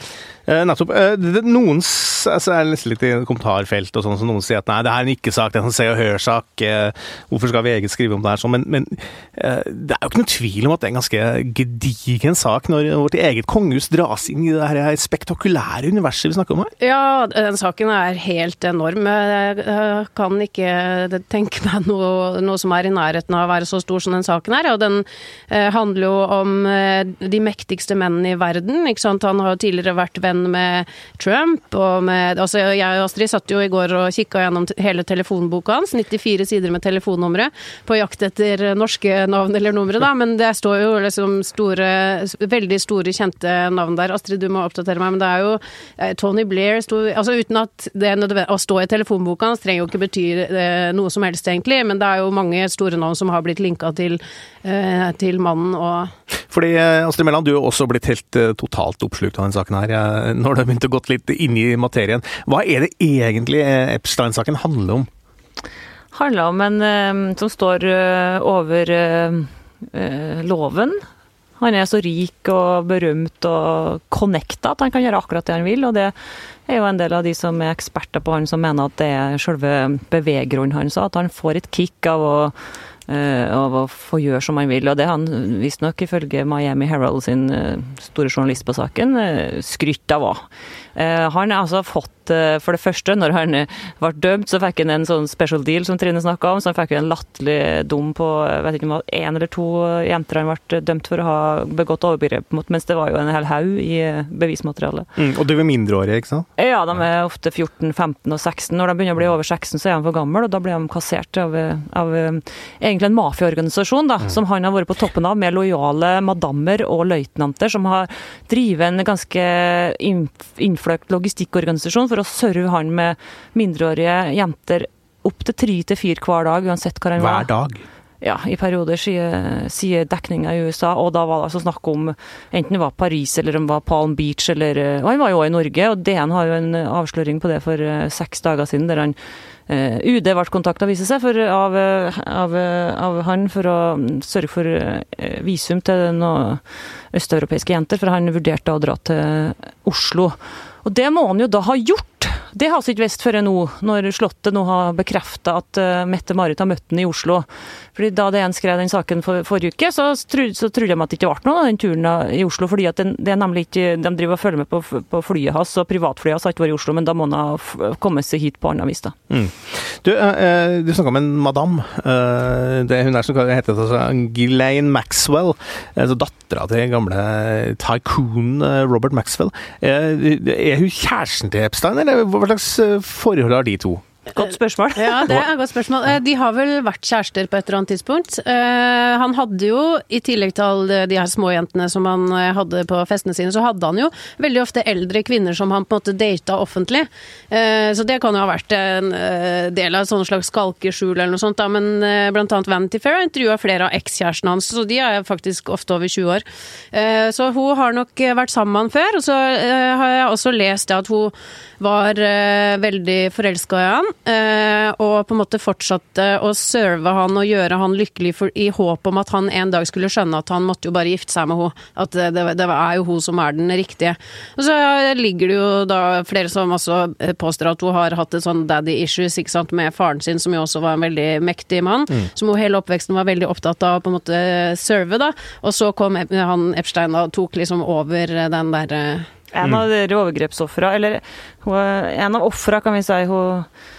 Eh, nettopp. Eh, noen altså, Jeg leser litt i kommentarfelt, og sånn, så noen sier at nei, det er en ikke-sak, det er en Se og Hør-sak. Eh, hvorfor skal VG skrive om det her sånn? Men, men det er jo ikke noen tvil om at det er en ganske gedigen sak når vårt eget kongehus dras inn i det her spektakulære universet vi snakker om her. Ja, den saken er helt enorm. Jeg kan ikke tenke meg noe, noe som er i nærheten av å være så stor som den saken er. Og den handler jo om de mektigste mennene i verden. Ikke sant? Han har jo tidligere vært venn med Trump. Og med, altså jeg og Astrid satt jo i går og kikka gjennom hele telefonboka hans. 94 sider med telefonnumre på jakt etter norske navn eller numre, da. Men det står jo liksom store, veldig store, kjente navn der. Astrid, du må oppdatere meg, men det er jo eh, Tony Blair sto, altså Uten at det er nødvendig å stå i telefonboka hans trenger jo ikke bety eh, noe som helst, egentlig. Men det er jo mange store navn som har blitt linka til, eh, til mannen og Fordi eh, Astrid Mæland, du er også blitt helt eh, totalt oppslukt av denne saken her, eh, når du har begynt å gått litt inn i materien. Hva er det egentlig Epstein-saken handler om? handler om en som står over loven. Han er så rik og berømt og connecta at han kan gjøre akkurat det han vil. Og det er jo en del av de som er eksperter på han som mener at det er selve beveggrunnen hans. At han får et kick av å, av å få gjøre som han vil. Og det han visstnok ifølge Miami Herald sin eh, store journalist på saken uh, skrytt av òg. han har altså fått, eh, for det første, når han eh, ble dømt, så fikk han en sånn special deal som Trine snakka om. Så han fikk jo en latterlig dom på vet ikke om det var én eller to jenter han ble dømt for å ha begått overgrep mot, mens det var jo en hel haug i eh, bevismaterialet. Mm, og du er mindreårig, ikke sant? Ja, de er ofte 14, 15 og 16. Når de begynner å bli over 16, så er de for gamle, og da blir de kassert av, av eh, egentlig en mafiaorganisasjon, da, som han har vært på toppen av, med lojale madammer og løytnanter, som har drevet en ganske innfløkt logistikkorganisasjon for å serve han med mindreårige jenter opptil tre til fire hver dag, uansett hvor han var. Hver dag. Ja, i perioder, sier, dekninga i USA. Og da var det altså snakk om enten det var Paris eller om det var Palm Beach eller eh, Og han var jo også i Norge, og DN har jo en avsløring på det for eh, seks dager siden, der han eh, UD ble kontakta, viser seg, for, av, eh, av, eh, av han for å mm, sørge for eh, visum til noen østeuropeiske jenter, for han vurderte å dra til Oslo. Og det må han jo da ha gjort! Det har vi ikke visst før nå, når Slottet nå har bekrefta at uh, Mette-Marit har møtt ham i Oslo. Fordi Da DN skrev den saken for, forrige uke, så, trodde, så trodde de at det ikke ble noe av den turen i Oslo. fordi at den, det er nemlig ikke, De driver og følger med på, på flyet hans, og privatflyet hans har ikke vært i Oslo, men da må han ha kommet seg hit på annet vis. da. Mm. Du, eh, eh, du snakka om en madam. Eh, det hun er som heter altså, Ghislaine Maxwell. Altså Dattera til gamle tycoon eh, Robert Maxwell. Eh, er hun kjæresten til Epstein, eller slags eh, forhold har de to? Godt spørsmål. Ja, det er et godt spørsmål. Eh, De har vel vært kjærester på et eller annet tidspunkt. Eh, Han hadde jo, i tillegg til alle de her småjentene som han eh, hadde på festene sine, så hadde han jo veldig ofte eldre kvinner som han på en måte data offentlig. Så det kan jo ha vært en del av et sånt slags skalkeskjul eller noe sånt, da. Men blant annet Vanity Fair har intervjua flere av ekskjærestene hans, så de er faktisk ofte over 20 år. Så hun har nok vært sammen med han før, og så har jeg også lest at hun var veldig forelska i han, og på en måte fortsatte å serve han og gjøre han lykkelig for, i håp om at han en dag skulle skjønne at han måtte jo bare gifte seg med henne. At det, det, det er jo hun som er den riktige. Og så ligger det jo da flere som også eh, påstår at hun har hatt et sånn daddy issues ikke sant, med faren sin, som jo også var en veldig mektig mann, som hun hele oppveksten var veldig opptatt av å på en måte serve, da. Og så kom han Epstein og tok liksom over den derre En av dere overgrepsofra, eller en av ofra, kan vi si, hun,